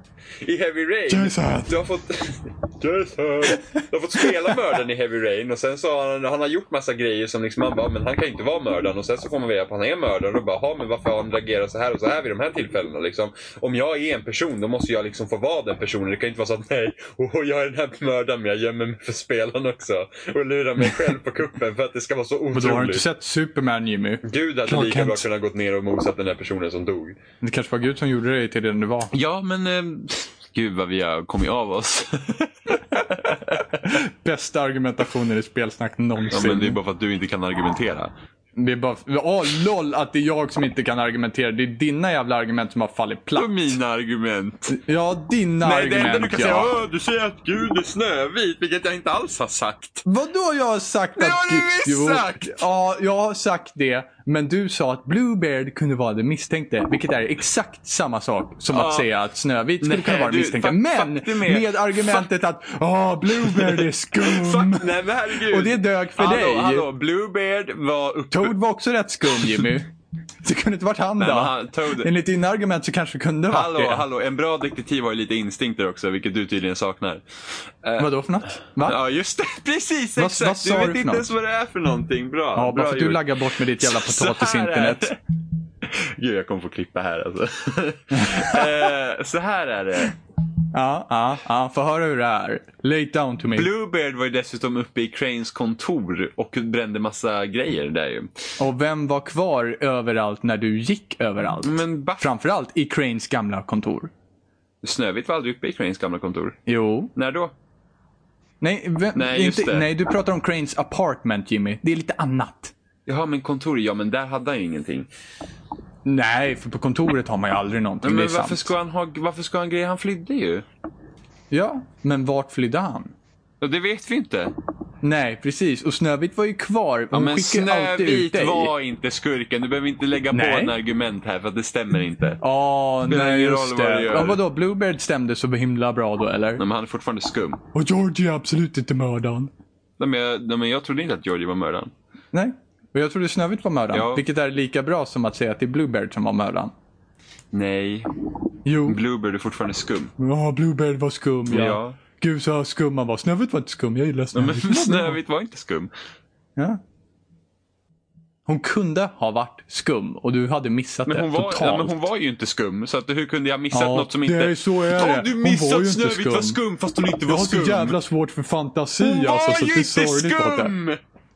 I Heavy Rain. Jason! Du har fått... Jason! Du har fått spela mördaren i Heavy Rain och sen så har han, han har gjort massa grejer som liksom man bara, men han kan inte vara mördaren. Och sen så kommer vi reda på att han är mördaren och bara, "Jaha, men varför har han reagerat så här och så här vid de här tillfällena liksom? Om jag är en person, då måste jag liksom få vara den personen. Det kan inte vara så att, nej, oh, jag är den här mördaren men jag gömmer mig för spelaren också. Och lurar mig själv på kuppen för att det ska vara så Och då har du inte otroligt. sett Superman Jimmy? Gud hade Clark lika bra Kent. kunnat gått ner och mosat den här personen som dog. Det kanske var Gud som gjorde dig till den du var. Ja, men eh, gud vad vi har kommit av oss. Bästa argumentationen i spelsnack någonsin. bara för att du inte kan argumentera. Det är bara... Åh, LOL att det är jag som inte kan argumentera. Det är dina jävla argument som har fallit platt. Och mina argument. Ja, dina Nej, det enda du argument kan säga ja. är du säger att Gud är snövit, vilket jag inte alls har sagt. Vadå jag har sagt Det att... har du visst Jo, sagt! Ja, jag har sagt det. Men du sa att Bluebeard kunde vara den misstänkte. Vilket är exakt samma sak som Ja. att säga att Snövit skulle Nej, kunna vara den du, misstänkte. fa- Men faktum är- med argumentet att åh, Bluebeard är skum. Fuck, nej men herregud. Mm. Och det dög för hallå, dig. Hallå, Bluebeard var uppe. Toad var också rätt skum Jimmy. Det kunde inte varit han Nej, då. men han- Toad- Enligt dina argument så kanske det kunde varit Hallå, det. hallå, en bra detektiv har ju lite instinkter också, vilket du tydligen saknar. Vadå för något? Va? Ja, just det. Precis, Vad- vad exakt. sa du du vet för inte något? ens vad det är för någonting. Bra. Ja, bra bara för att du gjort. laggar bort med ditt jävla Så här potatisinternet. är det. Gud, jag kommer få klippa här alltså. Eh, så här är det. Ja, ja, ja. Få höra hur det är. Lay it down to me. Bluebeard var ju dessutom uppe i Cranes kontor och brände massa grejer där ju. Och vem var kvar överallt när du gick överallt? Men Buff... Framförallt i Cranes gamla kontor. Snövit var aldrig uppe i Cranes gamla kontor. Jo. När då? Nej, vem, Nej, just inte, det. nej, du pratar om Cranes apartment Jimmy. Det är lite annat. Jaha, men kontor, ja men där hade han ju ingenting. Nej, för på kontoret har man ju aldrig någonting. Men det är varför sant. ska, han ha, varför ska han grejer? Han flydde ju. Ja, men vart flydde han? Ja, det vet vi inte. Nej, precis. Och Snövit var ju kvar. Ja, Hon men skickar ju alltid ut Snövit dig. var inte skurken. Du behöver inte lägga Nej. på en argument här för att det stämmer inte. Ja, Spelar nej ingen just roll vad det. du gör. Ja, vadå? Bluebeard stämde så himla bra då, eller? Nej, men han är fortfarande skum. Och Georgie är absolut inte mördaren. Nej, men jag, nej, men jag trodde inte att Georgie var mördaren. Nej. Och jag trodde Snövit var mördaren. Ja. Vilket är lika bra som att säga att det är Bluebeard som var mördaren. Nej, Jo. Bluebird är fortfarande skum. Ja, Bluebeard var skum ja. Ja. Gud så skum han var. Snövit var inte skum. Jag gillar Men Snövit. Snövit var inte skum. Ja. Hon kunde ha varit skum och du hade missat Men det hon, var, totalt. nej, men hon var ju inte skum, så att, hur kunde jag missat Ja, något som det inte... är- så är Ja, det. Du Hon var ju missade inte att Snövit skum. var skum fast hon inte jag var har så skum. jävla svårt för fantasi Hon alltså. var så ju det är inte sorgligt att det- skum!